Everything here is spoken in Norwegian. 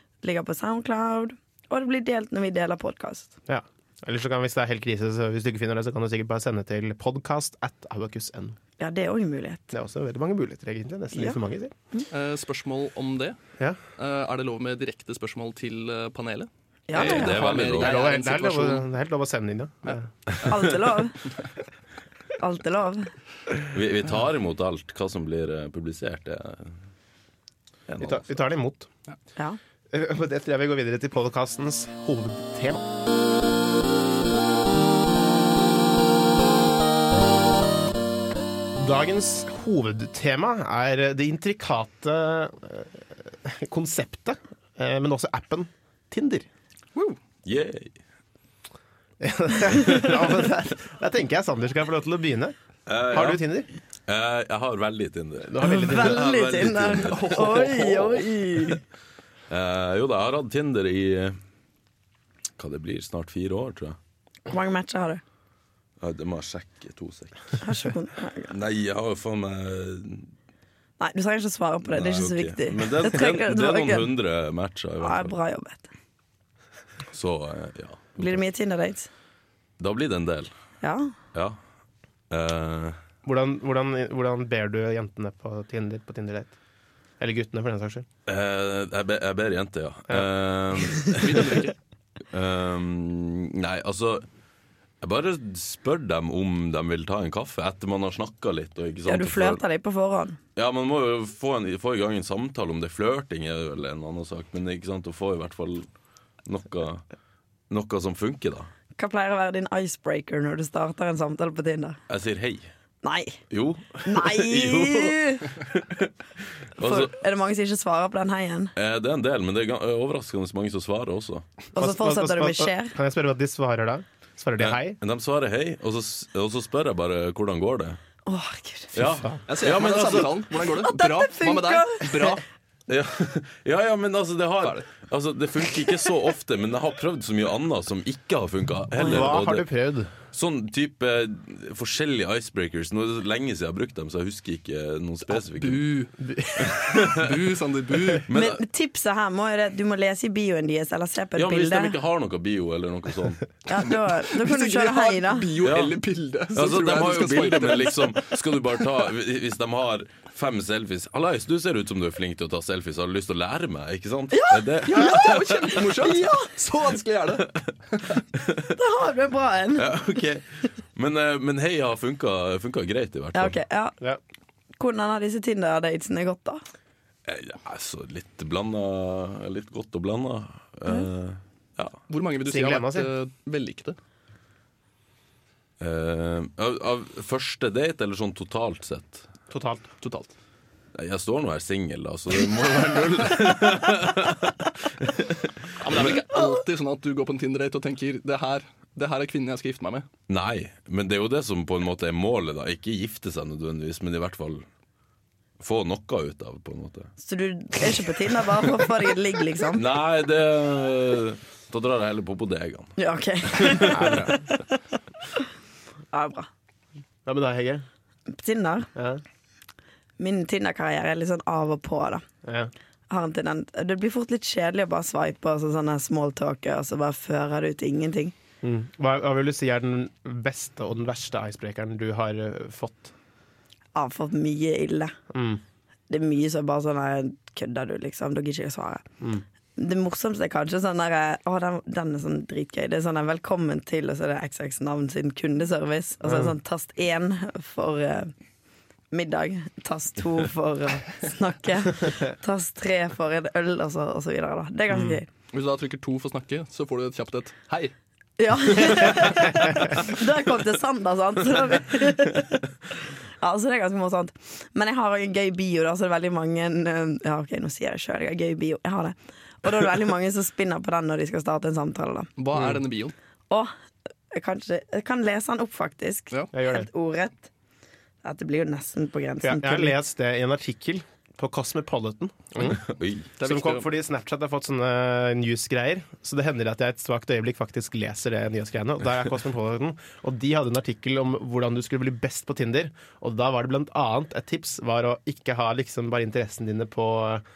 ligger på Soundcloud, og det blir delt når vi deler podkast. Ja. Eller så kan, hvis det er helt krise, så hvis du ikke finner det, så kan du sikkert bare sende til podcast at abacus.no. Ja, det er òg en mulighet. Det er også veldig mange muligheter, egentlig. Nesten litt Ja. for mange. sier. Eh, spørsmål om det. Ja. Eh, er det lov med direkte spørsmål til eh, panelet? Ja, Det ja. er veldig Jeg lov. Det er, er lov, i en det, er lov, situasjon- det er helt lov å sende inn, ja. Alt er lov. Alt er lov. Vi, vi tar imot alt. Hva som blir eh, publisert, det er en Vi tar, annen vi tar det imot. Ja. Eh, og Det tror jeg vi går videre til podkastens hovedtema. Dagens hovedtema er det intrikate eh, konseptet, eh, men også appen Tinder. Yay. Ja, men der, der tenker jeg Sander skal få lov til å begynne. Eh, Har ja. du Tinder? Eh, jeg har veldig Tinder. Du har veldig Tinder. Veldig Ja, veldig tynn der. Oi, oi. Eh, jo da, jeg har hatt Tinder i eh, hva det blir, snart fire år, tror jeg. Hvor mange matcher har du? Ja, det må jeg sjekke to sek. Har ikke kon- Nei, jeg har jo faen meg Nei, du trenger ikke å svare på det. Det er ikke så Nei, ok. viktig. Men det, Jeg det, trenger- det, var er noen ikke- hundre matcher, i Ja, hvert fall. bra jobbet. Så eh, ja. Blir det mye Tinder-dates? Da blir det en del. Ja. Ja. Eh, Hvordan, hvordan, hvordan ber du jentene på Tinder på Tinder-date? Eller guttene, for den saks skyld. eh, jeg, be, jeg ber jenter, ja. Eh, Vil dere ikke? Um, nei, altså Jeg bare spør dem om de vil ta en kaffe etter man har snakka litt. Og ikke sant? ja, du flørter deg på forhånd. Ja, man må jo få, en, få i gang en samtale. Om det er flørting er vel en annen sak, men ikke sant, å få i hvert fall noe, noe som funker, da. Hva pleier å være din icebreaker når du starter en samtale på Tinder? Jeg sier hei. Nei! Jo. Nei! Jo. For, Altså, er det mange som ikke svarer på den heien? eh, det er en del, men det er gan- overraskende mange som svarer Og så også. Hva- hva- Altså, fortsetter du hva- med hva- 'skjer'? Kan jeg spørre hva de svarer da? Svarer de hei? Eh, De svarer hei, og så, s- og så spør jeg bare hvordan går det. Å, herregud. Ja, Jeg ser ja, på men meg den altså, samtalen. Hvordan går det? Å, dette Bra. Hva med deg? Bra. Ja, ja, ja men altså det, har, Ferdig. altså det funker ikke så ofte, men jeg har prøvd så mye annet som ikke har funka. Hva har du prøvd? Sånn type eh, forskjellige icebreakers. Nå er det så lenge siden jeg har brukt dem, så jeg husker ikke noen spesifikke. Bu. Bu, Sander. Bu. Men, eh, Men tipset her må være at du må lese i bioen deres eller se på et ja, men hvis de bilde. ikke har noe bio eller noe sånt Ja, da, da kan du kjøre hei, da. bio Ja. eller bilde, så altså, tror De jeg har du jo skal spoile bilder det. med liksom Skal du bare ta Hvis de har fem selfies Allais, du ser ut som du er flink til å ta selfies Har du lyst til å lære meg, ikke sant? Ja, det, Ja, det var kjempemorsomt! Så vanskelig er det. Da har du en bra en. Ja, ok Men, eh, men heia funka, funka greit i hvert Ja, fall ok. Ja. Ja. Hvordan har disse Tinder-datene gått, da? Eh, ja, Altså, litt blanda Litt godt og blanda Eh, Ja Hvor mange vil du si Single har Emma vært sin. uh, vellykkede? Eh, av, av første date, eller sånn totalt sett Totalt. Totalt. Nei, Jeg står nå her singel, da, så det må jo være null. Ja, men det er vel ikke alltid sånn at du går på en Tinder-date og tenker det her, det her er kvinnen jeg skal gifte meg med. Nei, men det er jo det som på en måte er målet, da. Ikke gifte seg nødvendigvis, men i hvert fall få noe ut av, på en måte. Så du er ikke på Tinder bare for å få deg et ligg, liksom? Nei, det Da drar jeg heller på bodegaen. Ja, OK. Ja, bra. Hva med deg, Hege? På Tinder? Ja. Min Tinder-karriere er litt sånn av og på, da. Ja. Har en tendens- det blir fort litt kjedelig å bare sveipe og så sånne smalltalker, og så bare fører det ut til ingenting. Hva, hva vil du si er den beste og den verste icebreakeren du har eh, fått? Jeg har fått mye ille. Mm. Det er mye som er bare sånn her, Kødder du, liksom? Da gidder jeg ikke å svare. Det morsomste er kanskje sånn der Å, den, den er sånn dritgøy. Det er sånn der, Velkommen til, og så er det XX navn sin kundeservice. Og så er det sånn tast én for eh, middag. Tast to for å snakke. Tast tre for en øl, og så, og så videre. Da. Det er ganske gøy. Hvis du da trykker to for å snakke, så får du et kjapt et hei. Ja. Der kom det Sander, sant? Så da vi- Ja, så det er ganske morsomt. Men jeg har en gøy bio, da, så det er veldig mange eh, Ja, OK, nå sier jeg det sjøl, jeg har gøy bio. Jeg har det. Og da er det veldig mange som spinner på den når de skal starte en samtale, da. Hva er Mm. denne bioen? Og jeg kan, ikke, jeg kan lese den opp, faktisk. Ja. Jeg gjør det. Helt ordrett. Dette blir jo nesten på grensen. Ja, jeg har til- lest det i en artikkel på Cosmopolitan. Oi. Det er Som kom, viktig å- fordi Snapchat har fått sånne newsgreier, så det hender at jeg et svakt øyeblikk faktisk leser det nyhetsgreiene. Og der er Cosmopolitan Og de hadde en artikkel om hvordan du skulle bli best på Tinder. Og da var det blant annet et tips var å ikke ha liksom bare interessene dine på